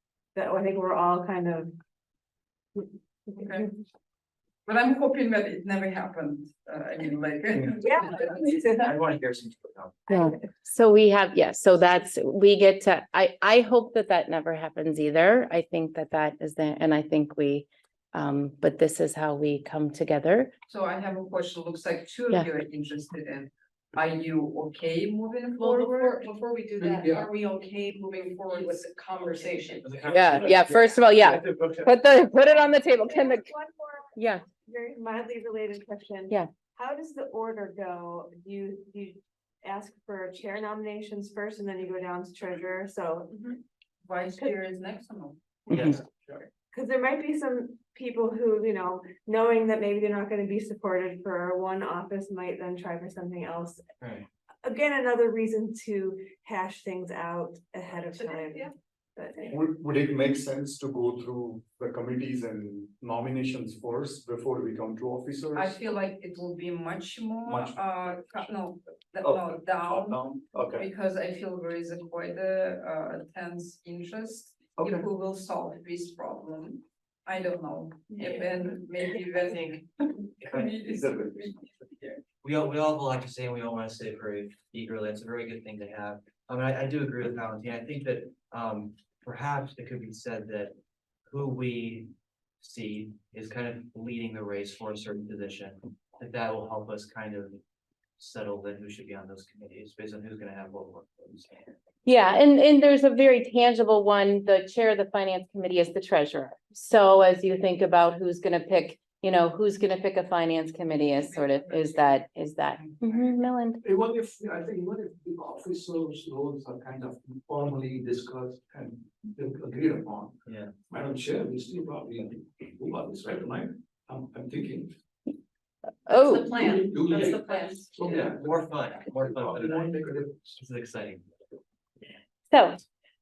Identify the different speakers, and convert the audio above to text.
Speaker 1: that I think we're all kind of.
Speaker 2: Okay. But I'm hoping that it never happened, uh, I mean, like.
Speaker 1: Yeah.
Speaker 3: I wanna hear some.
Speaker 4: Yeah. So we have, yes, so that's, we get to, I, I hope that that never happens either. I think that that is the, and I think we, um, but this is how we come together.
Speaker 2: So I have a question, looks like two
Speaker 4: Yeah.
Speaker 2: of you are interested in, are you okay moving
Speaker 5: Well, before,
Speaker 2: forward?
Speaker 5: before we do that,
Speaker 3: Yeah.
Speaker 5: are we okay moving forward with the conversation?
Speaker 4: Yeah, yeah, first of all, yeah, put the, put it on the table, can the,
Speaker 1: One more
Speaker 4: yeah.
Speaker 1: very mildly related question.
Speaker 4: Yeah.
Speaker 1: How does the order go? Do You, do you ask for chair nominations first and then you go down to treasurer, so.
Speaker 2: Vice chair is next or no?
Speaker 3: Yes.
Speaker 1: Cause there might be some people who, you know, knowing that maybe they're not gonna be supported for one office might then try for something else.
Speaker 3: Right.
Speaker 1: Again, another reason to hash things out ahead of
Speaker 5: Today,
Speaker 1: time.
Speaker 5: yeah.
Speaker 1: But
Speaker 6: Would, would it make sense to go through the committees and nominations first before we come to officers?
Speaker 2: I feel like it will be much more,
Speaker 6: Much-
Speaker 2: uh, co- no, that- no,
Speaker 6: Okay.
Speaker 2: down.
Speaker 6: Top down? Okay,
Speaker 2: Because I feel there is a quite a, uh, tense interest.
Speaker 6: okay.
Speaker 2: If we will solve this problem, I don't know,
Speaker 5: Yeah.
Speaker 2: and then maybe when. communities
Speaker 6: Is it-
Speaker 2: will be here.
Speaker 3: We all, we all have a lot to say, and we all wanna say it very eagerly, it's a very good thing to have. I mean, I, I do agree with Valentin, I think that, um, perhaps it could be said that who we see is kind of leading the race for a certain position, that that will help us kind of settle then who should be on those committees, based on who's gonna have what workloads.
Speaker 4: Yeah, and, and there's a very tangible one, the chair of the finance committee is the treasurer. So as you think about who's gonna pick, you know, who's gonna pick a finance committee is sort of, is that, is that, Mhm, Millen?
Speaker 7: Even if, I think even if the officers' roles are kind of formally discussed and agreed upon.
Speaker 3: Yeah.
Speaker 7: Madam Chair, we still probably move on this right tonight, I'm, I'm thinking.
Speaker 5: That's
Speaker 4: Oh,
Speaker 5: the plan,
Speaker 7: Do
Speaker 5: that's
Speaker 7: we-
Speaker 5: the plan.
Speaker 7: So, Oh, yeah.
Speaker 3: More fun, more fun.
Speaker 7: Probably won't make a difference.
Speaker 3: This is exciting.
Speaker 4: so,